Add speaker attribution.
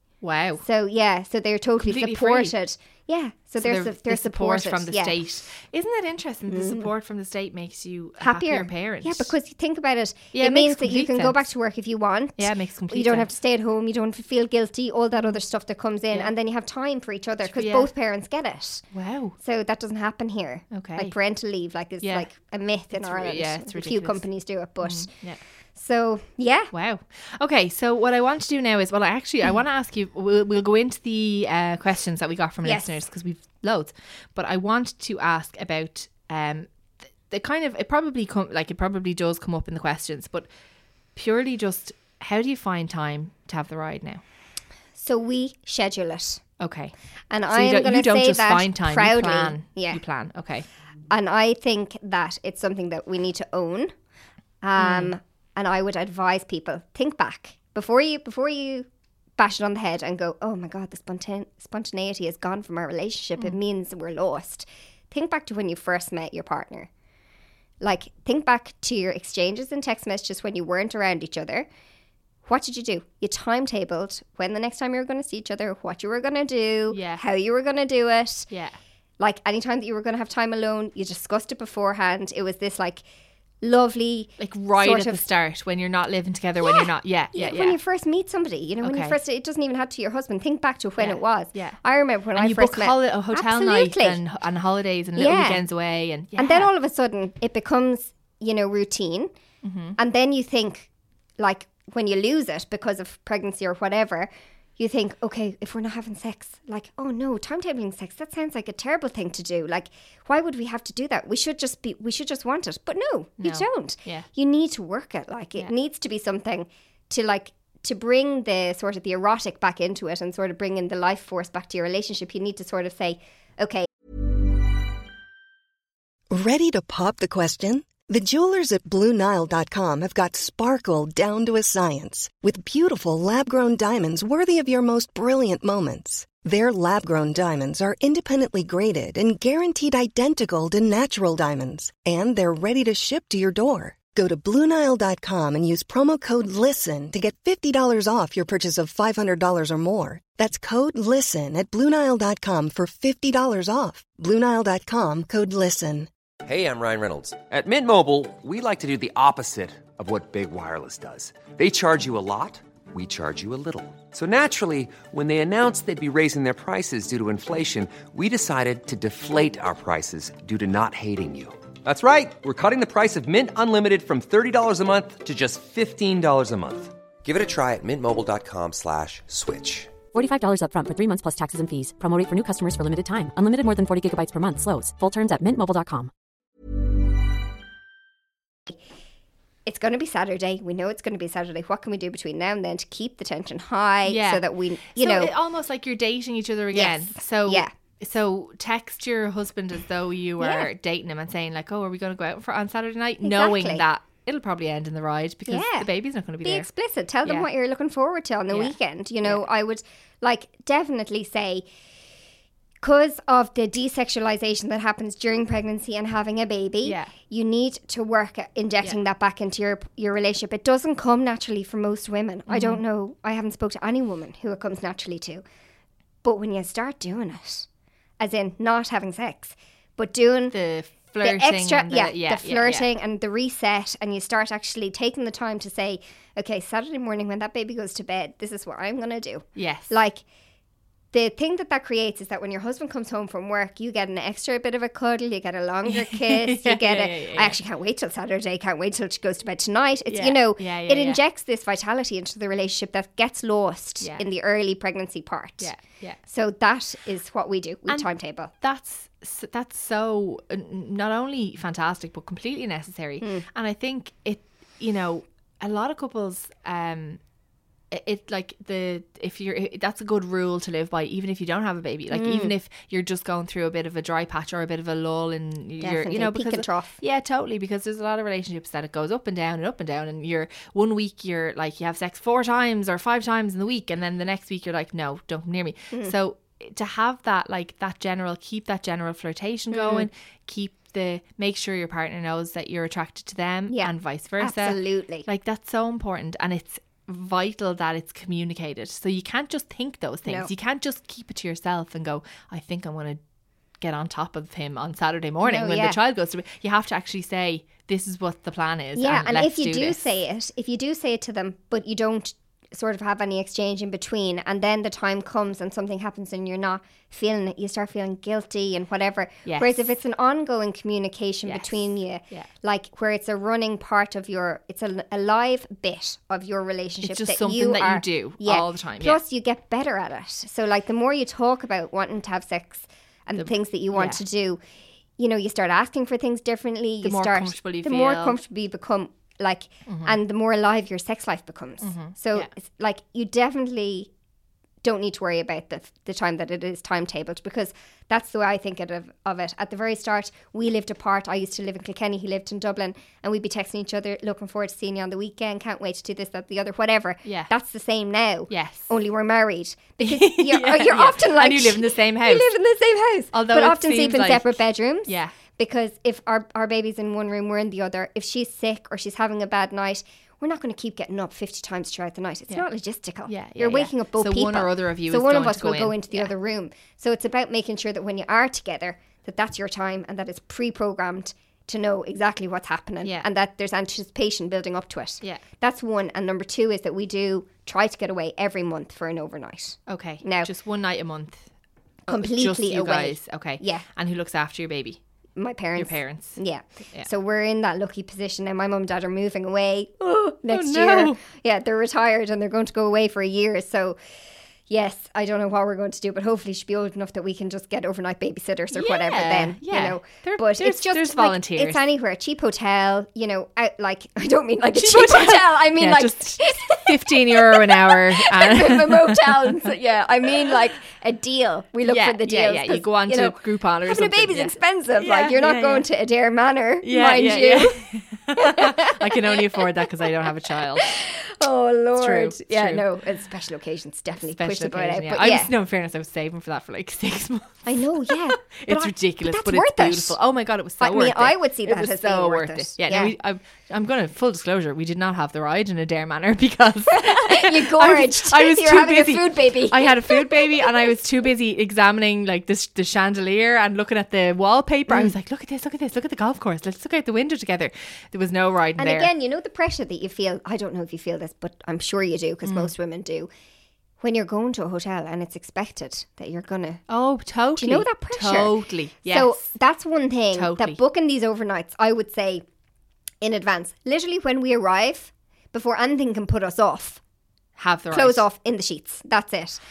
Speaker 1: wow.
Speaker 2: So yeah, so they're totally
Speaker 1: Completely free.
Speaker 2: supported. Yeah, so, they're
Speaker 1: the-
Speaker 2: su- they're
Speaker 1: the support
Speaker 2: supported
Speaker 1: from the
Speaker 2: yeah. Mm.
Speaker 1: state. Isn't that interesting? The support from the state makes you a
Speaker 2: Happier.
Speaker 1: happier, parent.
Speaker 2: Yeah, because you think about it,
Speaker 1: Yeah,
Speaker 2: it,
Speaker 1: it makes
Speaker 2: means that you
Speaker 1: complete
Speaker 2: can go
Speaker 1: sense.
Speaker 2: back to work if you want.
Speaker 1: Yeah, it makes complete
Speaker 2: You don't have
Speaker 1: sense.
Speaker 2: to stay at home. You don't feel guilty. All that other stuff that comes in, and then you have time for each other because
Speaker 1: Yeah.
Speaker 2: both parents get it.
Speaker 1: wow.
Speaker 2: So that doesn't happen here.
Speaker 1: Okay.
Speaker 2: Like parental leave, like it's
Speaker 1: Yeah.
Speaker 2: like a myth in
Speaker 1: ri-
Speaker 2: Ireland.
Speaker 1: yeah, it's
Speaker 2: a few
Speaker 1: ridiculous. Mm,
Speaker 2: companies do it, but
Speaker 1: yeah.
Speaker 2: so yeah,
Speaker 1: Wow. Okay, so what I want to do now is, well, I actually, I want to ask you. We'll, we'll go into the uh, questions that we got from
Speaker 2: Yes.
Speaker 1: listeners because we've loads, but I want to ask about um, the, the kind of it probably come like it probably does come up in the questions, but purely just how do you find time to have the ride now?
Speaker 2: so we schedule it,
Speaker 1: Okay,
Speaker 2: and
Speaker 1: so
Speaker 2: I
Speaker 1: you
Speaker 2: am
Speaker 1: don't,
Speaker 2: going
Speaker 1: you
Speaker 2: to
Speaker 1: don't
Speaker 2: say
Speaker 1: just
Speaker 2: that
Speaker 1: find time.
Speaker 2: proudly.
Speaker 1: You plan.
Speaker 2: Yeah,
Speaker 1: you plan. Okay,
Speaker 2: and I think that it's something that we need to own. Um, and I would advise people think back before you before you bash it on the head and go, oh my god, the spontan- spontaneity is gone from our relationship. It means we're lost. Think back to when you first met your partner. Like, think back to your exchanges and text messages when you weren't around each other. What did you do? You timetabled when the next time you were going to see each other, what you were going to do,
Speaker 1: Yeah.
Speaker 2: how you were going to do it
Speaker 1: yeah,
Speaker 2: like anytime that you were going to have time alone you discussed it beforehand it was this like lovely
Speaker 1: like right
Speaker 2: Sort
Speaker 1: at the
Speaker 2: of-
Speaker 1: start when you're not living together, when you're not, yeah, yeah, yeah.
Speaker 2: when you first meet somebody you know when you
Speaker 1: Okay.
Speaker 2: first it doesn't even have to be your husband think back to when
Speaker 1: Yeah,
Speaker 2: it was
Speaker 1: yeah.
Speaker 2: i remember when
Speaker 1: and
Speaker 2: i
Speaker 1: you
Speaker 2: first
Speaker 1: book
Speaker 2: met
Speaker 1: holi- a hotel nights
Speaker 2: Absolutely.
Speaker 1: and, and holidays and little
Speaker 2: Yeah.
Speaker 1: weekends away and yeah.
Speaker 2: and then all of a sudden it becomes you know routine
Speaker 1: Mm-hmm.
Speaker 2: and then you think like when you lose it because of pregnancy or whatever you think okay if we're not having sex like oh no timetabling sex that sounds like a terrible thing to do like why would we have to do that we should just be we should just want it but no, you
Speaker 1: No.
Speaker 2: don't
Speaker 1: Yeah.
Speaker 2: you need to work it like it needs to be something to like to bring the sort of the erotic back into it and sort of bring in the life force back to your relationship you need to sort of say okay
Speaker 3: Ready to pop the question? The jewelers at BlueNile.com have got sparkle down to a science with beautiful lab grown diamonds worthy of your most brilliant moments. Their lab grown diamonds are independently graded and guaranteed identical to natural diamonds, and they're ready to ship to your door. Go to BlueNile.com and use promo code LISTEN to get $50 off your purchase of $500 or more. That's code LISTEN at BlueNile.com for $50 off. BlueNile.com code LISTEN.
Speaker 4: Hey, I'm Ryan Reynolds. At Mint Mobile, we like to do the opposite of what Big Wireless does. They charge you a lot, we charge you a little. So naturally, when they announced they'd be raising their prices due to inflation, we decided to deflate our prices due to not hating you. That's right. We're cutting the price of Mint Unlimited from $30 a month to just $15 a month. Give it a try at mintmobile.com slash switch.
Speaker 5: $45 upfront for three months plus taxes and fees. Promo rate for new customers for limited time. Unlimited more than 40 gigabytes per month. Slows. Full terms at mintmobile.com.
Speaker 2: it's going to be Saturday. We know it's going to be Saturday. What can we do between now and then to keep the tension high so that we, you
Speaker 1: So
Speaker 2: know,
Speaker 1: it, almost like you're dating each other again.
Speaker 2: Yes.
Speaker 1: So
Speaker 2: Yeah.
Speaker 1: So text your husband as though you were
Speaker 2: Yeah.
Speaker 1: dating him and saying like, "Oh, are we going to go out for on Saturday night?"
Speaker 2: Exactly.
Speaker 1: Knowing that it'll probably end in the ride because
Speaker 2: Yeah.
Speaker 1: the baby's not going to be,
Speaker 2: be
Speaker 1: there.
Speaker 2: explicit. Tell them
Speaker 1: Yeah.
Speaker 2: what you're looking forward to on the
Speaker 1: Yeah.
Speaker 2: weekend. You know, I would like definitely say, because of the desexualization that happens during pregnancy and having a baby,
Speaker 1: Yeah.
Speaker 2: you need to work at injecting that back into your your relationship. It doesn't come naturally for most women. I
Speaker 1: Mm-hmm.
Speaker 2: don't know. I haven't spoke to any woman who it comes naturally to. But when you start doing it, as in not having sex, but doing
Speaker 1: The
Speaker 2: the
Speaker 1: flirting.
Speaker 2: extra,
Speaker 1: and
Speaker 2: yeah, the
Speaker 1: yeah.
Speaker 2: flirting and the reset, and you start actually taking the time to say, okay, Saturday morning when that baby goes to bed, this is what I'm gonna do.
Speaker 1: Yes.
Speaker 2: Like the thing that that creates is that when your husband comes home from work, you get an extra bit of a cuddle, you get a longer kiss, you get
Speaker 1: yeah,
Speaker 2: a. I
Speaker 1: yeah, yeah,
Speaker 2: actually can't wait till Saturday, can't wait till she goes to bed tonight. It's
Speaker 1: Yeah.
Speaker 2: you know,
Speaker 1: Yeah, yeah,
Speaker 2: it
Speaker 1: yeah.
Speaker 2: injects this vitality into the relationship that gets lost
Speaker 1: Yeah.
Speaker 2: in the early pregnancy part.
Speaker 1: Yeah. Yeah.
Speaker 2: So that is what we do. We timetable.
Speaker 1: that's s- that's so uh, n- not only fantastic but completely necessary
Speaker 2: Hmm.
Speaker 1: and i think it you know a lot of couples um it, it like the if you're i- that's a good rule to live by even if you don't have a baby
Speaker 2: Hmm.
Speaker 1: like even if you're just going through a bit of a dry patch or a bit of a lull in your you
Speaker 2: Definitely.
Speaker 1: know
Speaker 2: Peak
Speaker 1: because
Speaker 2: and trough.
Speaker 1: yeah, totally. Because there's a lot of relationships that it goes up and down and up and down. And you're one week you're like you have sex four times or five times in the week, and then the next week you're like, no, don't come near me.
Speaker 2: Mm.
Speaker 1: So eh, to have that like that general keep that general
Speaker 2: Mm.
Speaker 1: flirtation going, keep the make sure your partner knows that you're attracted to them
Speaker 2: Yeah,
Speaker 1: and vice versa.
Speaker 2: absolutely.
Speaker 1: Like that's so important and it's vital that it's communicated. So you can't just think those things.
Speaker 2: No.
Speaker 1: You can't just keep it to yourself and go, I think I'm gonna get on top of him on Saturday morning
Speaker 2: No,
Speaker 1: when
Speaker 2: yeah.
Speaker 1: the child goes to bed. You have to actually say, "This is what the plan is."
Speaker 2: Yeah, and,
Speaker 1: let's
Speaker 2: if you do,
Speaker 1: this."
Speaker 2: say it, if you do say it to them, but you don't sort of have any exchange in between, and then the time comes and something happens and you're not feeling it, you start feeling guilty and whatever.
Speaker 1: Yes.
Speaker 2: Whereas if it's an ongoing communication
Speaker 1: Yes.
Speaker 2: between you,
Speaker 1: Yeah.
Speaker 2: like where it's a running part of your, it's a, a live bit of your relationship.
Speaker 1: It's just
Speaker 2: that
Speaker 1: something
Speaker 2: you
Speaker 1: that you
Speaker 2: are-
Speaker 1: do
Speaker 2: yeah.
Speaker 1: all the time, yeah.
Speaker 2: Plus, you get better at it. So, like the more you talk about wanting to have sex and the things that you want
Speaker 1: yeah.
Speaker 2: to do. You know, you start asking for things differently. you
Speaker 1: more
Speaker 2: start
Speaker 1: comfortable you
Speaker 2: the more
Speaker 1: feel. Mm-hmm.
Speaker 2: comfortable comfortable you become like and the more alive your sex life becomes so
Speaker 1: Yeah.
Speaker 2: it's like you definitely don't need to worry about the, the time that it is timetabled because that's the way I think it of, of it. At the very start, we lived apart. I used to live in Kilkenny, he lived in Dublin, and we'd be texting each other, looking forward to seeing you on the weekend, can't wait to do this, that, the other, whatever.
Speaker 1: Yeah.
Speaker 2: That's the same now.
Speaker 1: Yes.
Speaker 2: Only we're married. Because you're, uh, you're
Speaker 1: yeah.
Speaker 2: often
Speaker 1: And
Speaker 2: like.
Speaker 1: you live in the same
Speaker 2: You
Speaker 1: house.
Speaker 2: live in the same house.
Speaker 1: Although
Speaker 2: but
Speaker 1: it
Speaker 2: often sleep
Speaker 1: seems
Speaker 2: in
Speaker 1: like-
Speaker 2: separate bedrooms
Speaker 1: Yeah.
Speaker 2: because if our, our baby's in one room, we're in the other. If she's sick or she's having a bad night, we're not going to keep getting up 50 times throughout the night. It's not logistical.
Speaker 1: Yeah, yeah,
Speaker 2: You're
Speaker 1: yeah.
Speaker 2: waking up both
Speaker 1: So
Speaker 2: people.
Speaker 1: one or other of you
Speaker 2: So
Speaker 1: is
Speaker 2: one of
Speaker 1: going
Speaker 2: us
Speaker 1: to go
Speaker 2: will go
Speaker 1: in.
Speaker 2: into the
Speaker 1: Yeah.
Speaker 2: other room. So it's about making sure that when you are together, that that's your time and that it's pre-programmed to know exactly what's happening
Speaker 1: Yeah.
Speaker 2: and that there's anticipation building up to it.
Speaker 1: Yeah.
Speaker 2: That's one. And number two is that we do try to get away every month for an overnight.
Speaker 1: "Okay,
Speaker 2: No.
Speaker 1: just one night a month, Oh, just
Speaker 2: Completely
Speaker 1: you
Speaker 2: away.
Speaker 1: guys, okay,
Speaker 2: Yeah.
Speaker 1: and who looks after your baby?
Speaker 2: My parents.
Speaker 1: Your parents,
Speaker 2: Yeah.
Speaker 1: Yeah.
Speaker 2: So we're in that lucky position now. My mum and dad are moving away next
Speaker 1: Oh, no.
Speaker 2: year. Yeah, they're retired and they're going to go away for a year. So, yes, I don't know what we're going to do, but hopefully she'll be old enough that we can just get overnight babysitters or whatever
Speaker 1: Yeah,
Speaker 2: then.
Speaker 1: yeah.
Speaker 2: You know,
Speaker 1: There-
Speaker 2: but
Speaker 1: there's-
Speaker 2: it's just
Speaker 1: there's
Speaker 2: like,
Speaker 1: volunteers.
Speaker 2: It's anywhere. Cheap hotel, you know, out, like, I don't mean like a cheap hotel. I mean
Speaker 1: yeah,
Speaker 2: like
Speaker 1: just fifteen euro an hour, and
Speaker 2: a motel. And so, yeah, I mean like a deal. We look
Speaker 1: Yeah,
Speaker 2: for the
Speaker 1: yeah,
Speaker 2: deals.
Speaker 1: yeah, you
Speaker 2: 'cause,
Speaker 1: go on to Groupon or
Speaker 2: having
Speaker 1: something,
Speaker 2: a baby's
Speaker 1: yeah.
Speaker 2: expensive.
Speaker 1: Yeah,
Speaker 2: like you're not
Speaker 1: yeah,
Speaker 2: going to Adair Manor, mind you.
Speaker 1: yeah. I can only afford that because I don't have a child.
Speaker 2: Oh lord,
Speaker 1: it's
Speaker 2: yeah,
Speaker 1: true.
Speaker 2: no, it's special occasions definitely
Speaker 1: Special
Speaker 2: push the boat out.
Speaker 1: occasion, yeah.
Speaker 2: But
Speaker 1: I
Speaker 2: yeah,
Speaker 1: was, no, in fairness, I was saving for that for like six months.
Speaker 2: I know, yeah, But
Speaker 1: It's
Speaker 2: I-
Speaker 1: ridiculous,
Speaker 2: that's
Speaker 1: but, it's
Speaker 2: worth it.
Speaker 1: beautiful. Oh my god, it was so
Speaker 2: I mean,
Speaker 1: worth it.
Speaker 2: I would see
Speaker 1: It
Speaker 2: that
Speaker 1: was
Speaker 2: as
Speaker 1: so
Speaker 2: being
Speaker 1: worth
Speaker 2: worth
Speaker 1: it.
Speaker 2: it.
Speaker 1: Yeah,
Speaker 2: Yeah.
Speaker 1: No, we, I'm, I'm going to full disclosure. We did not have the ride in Adair Manor because
Speaker 2: You gorged.
Speaker 1: I was, I was
Speaker 2: You're
Speaker 1: too
Speaker 2: having a
Speaker 1: busy.
Speaker 2: food baby.
Speaker 1: I had a food baby, and I was too busy examining like this the chandelier and looking at the wallpaper.
Speaker 2: Mm.
Speaker 1: I was like, look at this, look at this, look at the golf course. Let's look out the window together. There was no ride
Speaker 2: And
Speaker 1: there.
Speaker 2: again, you know the pressure that you feel. I don't know if you feel this, but I'm sure you do
Speaker 1: Mm.
Speaker 2: because most women do. When you're going to a hotel and it's expected that you're gonna
Speaker 1: oh, totally.
Speaker 2: Do you know that pressure?
Speaker 1: Totally. Yes.
Speaker 2: So that's one thing
Speaker 1: Totally.
Speaker 2: that booking these overnights, I would say in advance. Literally when we arrive, before anything can put us off,
Speaker 1: have the ride.
Speaker 2: clothes off in the sheets. That's it.